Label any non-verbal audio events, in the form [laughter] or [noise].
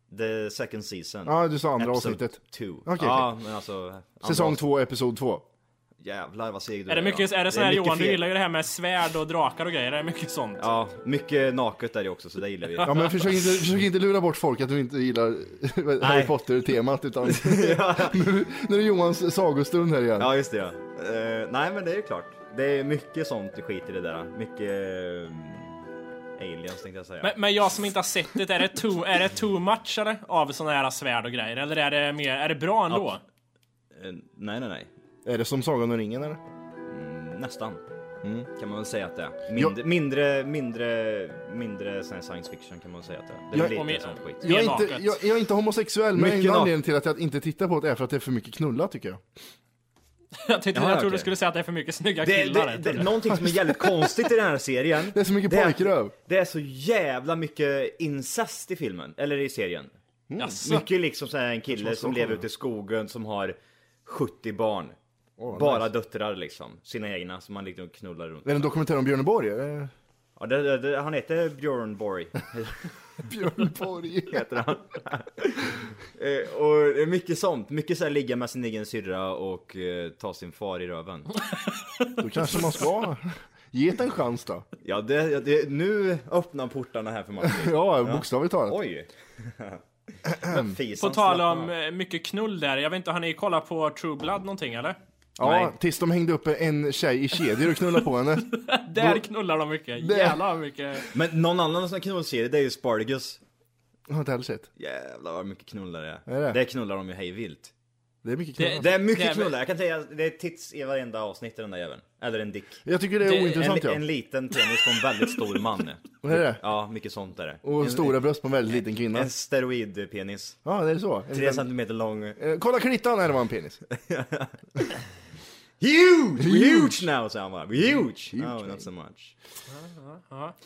The second season. Ja, du sa andra Episode avsnittet. Two. okej. ja, men alltså... andra Säsong avsnitt. två, episod två. Jävlar vad seg du Är det, mycket, ja. är det så här mycket Johan, du fel. gillar ju det här med svärd och drakar och grejer, är det mycket sånt? Ja, mycket naket där ju också så det gillar vi. Ja men försök inte, [laughs] försök inte lura bort folk att du inte gillar [laughs] Harry Nej. Potter-temat utan [laughs] [laughs] nu, nu är det Johans sagostund här igen. ja, just det ja. Eh, nej men det är ju klart. Det är mycket sånt skit i det där. Mycket... eh, aliens tänkte jag säga. Men, men jag som inte har sett det, är det too, är det too much eller? Av såna här svärd och grejer? Eller är det mer, är det bra ändå? Eh, nej, nej, nej. Är det som Sagan om ringen eller? Nästan. Mm. Kan man väl säga att det är. Mindre, mindre, mindre, mindre sån här science fiction kan man väl säga att det är. Det är Jag- lite Om- sånt skit. Jag är, Mer inte, naket. jag, jag är inte homosexuell men Mycket enda nak- anledningen till att jag inte tittar på det är för att det är för mycket knulla tycker jag. [laughs] Jag, tyckte, Ja, jag trodde okej. du skulle säga att det är för mycket snygga Det, killar. typ. det, jag det, trodde. någonting som är jävligt konstigt i den här serien. [laughs] Det är så mycket är- pojkröv. Det är så jävla mycket incest i filmen, eller i serien. Jaså? Mm. Mycket liksom så här en kille som lever ute i skogen som har 70 barn. Bara döttrar liksom, sina egna som man liksom knullar runt. Är det en dokumentär om Björn Borg? Eh, Ja, det, det, det, han heter Björn Borg, [laughs] Björn Borg. heter han. [laughs] Eh, och det är mycket sånt, mycket så här ligga med sin egen syrra och eh, ta sin far i röven. [laughs] Då kanske man ska ge det en chans då. Ja, det, det, nu öppnar portarna här [laughs] för Martin. Ja, bokstavligt talat. Oj! [laughs] Men På fisan tal slappnar om av. eh, mycket knull där. Jag vet inte, har ni kollat på True Blood någonting eller? Ja, nej. tills de hängde upp en tjej i kedjor och knullade på henne. Där knullar de mycket. Det- Jävlar vad mycket. Men någon annan som knullserie, det är ju Spartacus. Jag har inte heller sett. Jävlar vad mycket knullar det Är det? Det knullar de ju hej vilt. Det är mycket Det- knull. Det är mycket Nej, men- knullar, jag kan säga det är tits i varenda avsnitt i den där jäveln. Eller en dick. Jag tycker det är det- En, ointressant ja. en liten penis på en väldigt stor man. [laughs] Vad är det? Ja, mycket sånt är det. Och en, stora bröst på en väldigt liten kvinna. En steroidpenis. Ja, det är så. En Tre liten- centimeter lång. Eh, Kolla klittan! Nej, det var en penis. Huge! Huge now säger han bara. Huge! no, not so much.